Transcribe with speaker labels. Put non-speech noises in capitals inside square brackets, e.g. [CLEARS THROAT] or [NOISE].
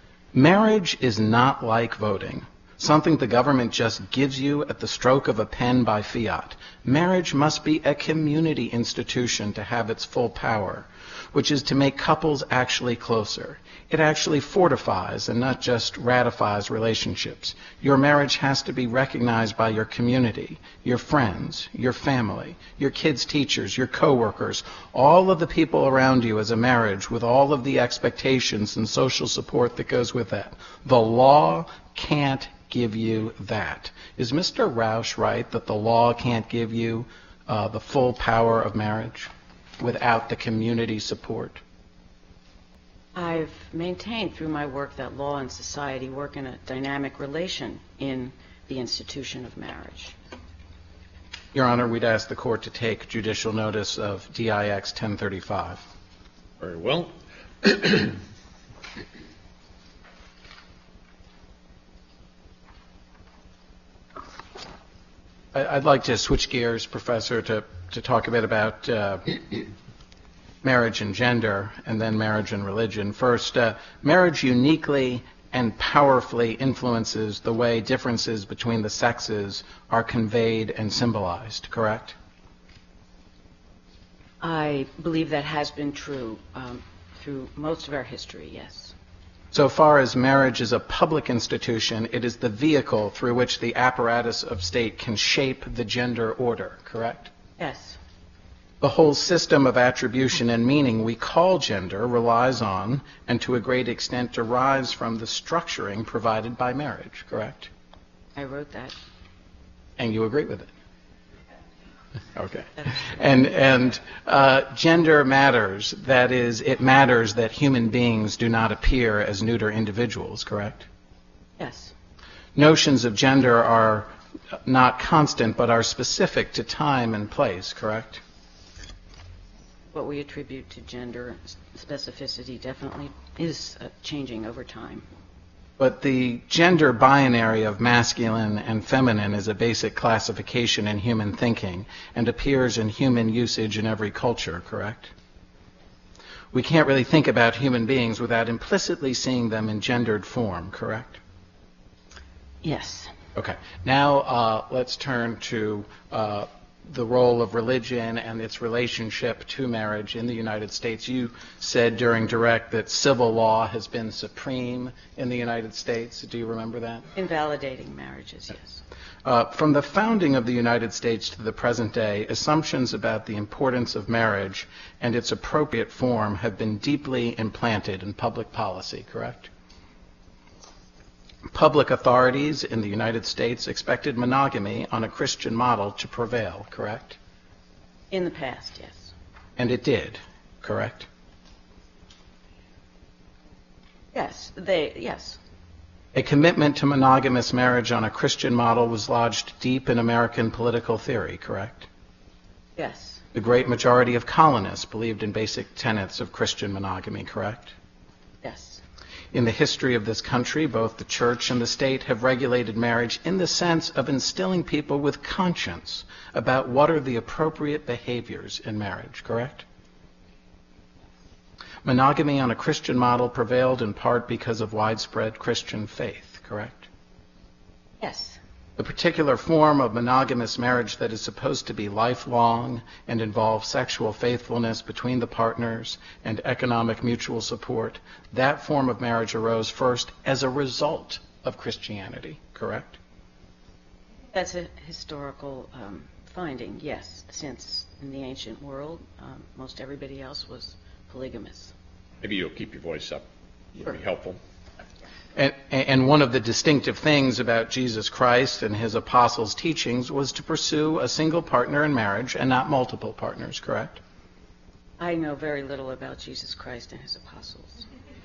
Speaker 1: Marriage is not like voting, something the government just gives you at the stroke of a pen by fiat. Marriage must be a community institution to have its full power, which is to make couples actually closer. It actually fortifies and not just ratifies relationships. Your marriage has to be recognized by your community, your friends, your family, your kids' teachers, your coworkers, all of the people around you as a marriage with all of the expectations and social support that goes with that. The law can't give you that. Is Mr. Rauch right that the law can't give you uh, the full power of marriage without the community support?
Speaker 2: I've maintained through my work that law and society work in a dynamic relation in the institution of marriage.
Speaker 1: Your Honor, we'd ask the court to take judicial notice of DIX 1035.
Speaker 3: Very well. [CLEARS THROAT]
Speaker 1: I- I'd like to switch gears, Professor, to, to talk a bit about uh, [CLEARS THROAT] marriage and gender, and then marriage and religion. First, uh, marriage uniquely and powerfully influences the way differences between the sexes are conveyed and symbolized, correct?
Speaker 2: I believe that has been true um, through most of our history, yes.
Speaker 1: So far as marriage is a public institution, it is the vehicle through which the apparatus of state can shape the gender order, correct?
Speaker 2: Yes.
Speaker 1: The whole system of attribution and meaning we call gender relies on, and to a great extent derives from, the structuring provided by marriage, correct?
Speaker 2: I wrote that.
Speaker 1: And you agree with it? [LAUGHS] Okay. And, and uh, gender matters. That is, it matters that human beings do not appear as neuter individuals, correct?
Speaker 2: Yes.
Speaker 1: Notions of gender are not constant, but are specific to time and place, correct?
Speaker 2: What we attribute to gender specificity definitely is uh, changing over time.
Speaker 1: But the gender binary of masculine and feminine is a basic classification in human thinking and appears in human usage in every culture, correct? We can't really think about human beings without implicitly seeing them in gendered form, correct?
Speaker 2: Yes.
Speaker 1: Okay. Now uh, let's turn to uh, the role of religion and its relationship to marriage in the United States. You said during direct that civil law has been supreme in the United States. Do you remember that?
Speaker 2: Invalidating marriages, yes.
Speaker 1: Uh, from the founding of the United States to the present day, assumptions about the importance of marriage and its appropriate form have been deeply implanted in public policy, correct? Public authorities in the United States expected monogamy on a Christian model to prevail, correct?
Speaker 2: In the past, yes.
Speaker 1: And it did, correct?
Speaker 2: Yes, they, yes.
Speaker 1: A commitment to monogamous marriage on a Christian model was lodged deep in American political theory, correct?
Speaker 2: Yes.
Speaker 1: The great majority of colonists believed in basic tenets of Christian monogamy, correct? In the history of this country, both the church and the state have regulated marriage in the sense of instilling people with conscience about what are the appropriate behaviors in marriage, correct? Monogamy on a Christian model prevailed in part because of widespread Christian faith, correct?
Speaker 2: Yes.
Speaker 1: The particular form of monogamous marriage that is supposed to be lifelong and involve sexual faithfulness between the partners and economic mutual support, that form of marriage arose first as a result of Christianity, correct?
Speaker 2: That's a historical um, finding, yes, since in the ancient world, um, most everybody else was polygamous.
Speaker 3: Maybe you'll keep your voice up. It'd be helpful.
Speaker 1: And, and one of the distinctive things about Jesus Christ and his apostles' teachings was to pursue a single partner in marriage and not multiple partners, correct?
Speaker 2: I know very little about Jesus Christ and his apostles.